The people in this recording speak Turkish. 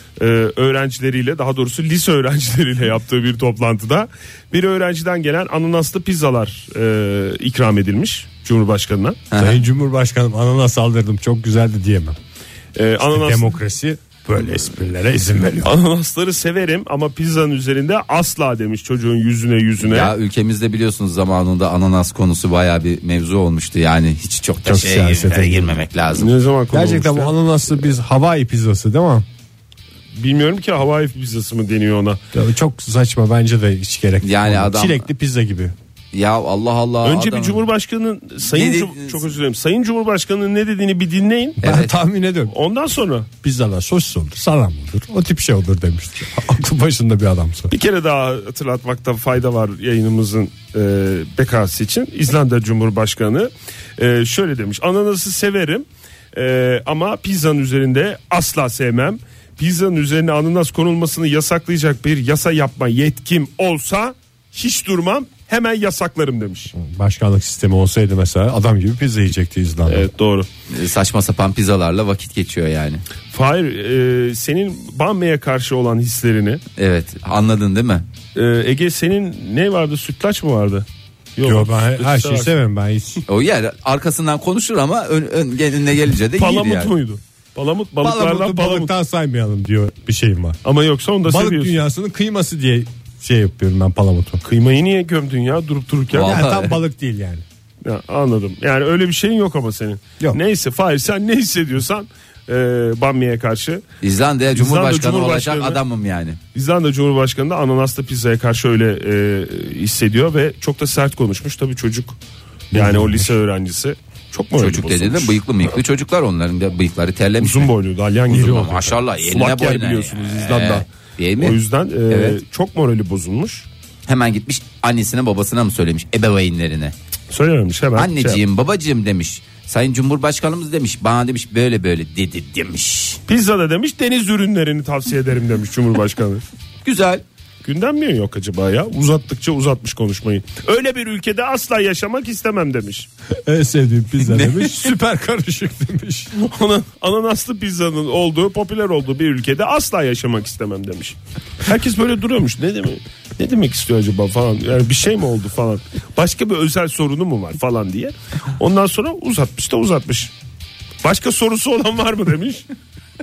e, öğrencileriyle daha doğrusu lise öğrencileriyle yaptığı bir toplantıda bir öğrenciden gelen ananaslı pizzalar e, ikram edilmiş Cumhurbaşkanı'na Sayın Cumhurbaşkanım ananas saldırdım çok güzeldi diyemem. E, ananas, Demokrasi böyle esprilere izin veriyor. ananasları severim ama pizzanın üzerinde asla demiş çocuğun yüzüne yüzüne Ya ülkemizde biliyorsunuz zamanında ananas konusu bayağı bir mevzu olmuştu. Yani hiç çok da Çok şeye siyasete girmemek lazım. ne zaman Gerçekten bu konulmuştu? ananaslı biz Hawaii pizzası değil mi? bilmiyorum ki Hawaii pizzası mı deniyor ona Ya Çok saçma bence de hiç gerek. yok. Yani adam- Çilekli pizza gibi. Ya Allah Allah. Önce adamın- bir Cumhurbaşkanı'nın Sayın Ne Cum- dediniz? çok özür dilerim. Sayın Cumhurbaşkanı'nın ne dediğini bir dinleyin. Ben Evet. tahmin ediyorum. Ondan sonra Pizzalar sosis olur, salam olur. O tip şey olur demiştir. Aklı başında bir adamsa. bir kere daha hatırlatmakta fayda var yayınımızın e, bekası için. İzlanda Cumhurbaşkanı e, şöyle demiş. Ananası severim e, ama pizzanın üzerinde asla sevmem. Pizzanın üzerine ananas konulmasını yasaklayacak bir yasa yapma yetkim olsa hiç durmam hemen yasaklarım demiş. Başkanlık sistemi olsaydı mesela adam gibi pizza yiyecekti İzlanda. Evet doğru. E, saçma sapan pizzalarla vakit geçiyor yani. Fahir e, senin Bamya'ya karşı olan hislerini Evet anladın değil mi? Ee, Ege senin ne vardı sütlaç mı vardı? Yo, ben her, her sütlaç şeyi var. severim ben hiç. O yer arkasından konuşur ama ön, ön- önüne gelince de Palamut yiyir yani. muydu? Palamut balıklardan Balıktan, palamut. balıktan saymayalım diyor bir şeyim var. Ama yoksa onu da Balık seviyorsun. dünyasının kıyması diye şey yapıyorum ben palamutu. Kıymayı niye gömdün ya durup dururken? Vallahi. Yani tam balık değil yani. Ya, anladım. Yani öyle bir şeyin yok ama senin. Yok. Neyse Fahir sen ne hissediyorsan e, Bamya'ya karşı. İzlanda'ya Cumhurbaşkanı, Cumhurbaşkanı- olacak adamım yani. İzlanda Cumhurbaşkanı da ananaslı pizzaya karşı öyle e, hissediyor ve çok da sert konuşmuş. Tabii çocuk yani o lise öğrencisi. Çok mu öyle Çocuk dediğinde bozulmuş? bıyıklı mıyıklı çocuklar onların da bıyıkları terlemiş. Uzun boyluydu dalyan gibi. Ama maşallah eline Sulak yer boyuna. biliyorsunuz yani. İzlanda. Ee, değil mi? O yüzden e, Evet. çok morali bozulmuş. Hemen gitmiş annesine babasına mı söylemiş ebeveynlerine. Söylememiş hemen. şey- Anneciğim babacığım demiş. Sayın Cumhurbaşkanımız demiş bana demiş böyle böyle dedi demiş. pizza da demiş deniz ürünlerini tavsiye ederim demiş Cumhurbaşkanı. Güzel. Gündem mi yok acaba ya? Uzattıkça uzatmış konuşmayı. Öyle bir ülkede asla yaşamak istemem demiş. En sevdiğim pizza demiş. Süper karışık demiş. Ona ananaslı pizzanın olduğu, popüler olduğu bir ülkede asla yaşamak istemem demiş. Herkes böyle duruyormuş. Ne demek? Ne demek istiyor acaba falan. Yani bir şey mi oldu falan. Başka bir özel sorunu mu var falan diye. Ondan sonra uzatmış da uzatmış. Başka sorusu olan var mı demiş.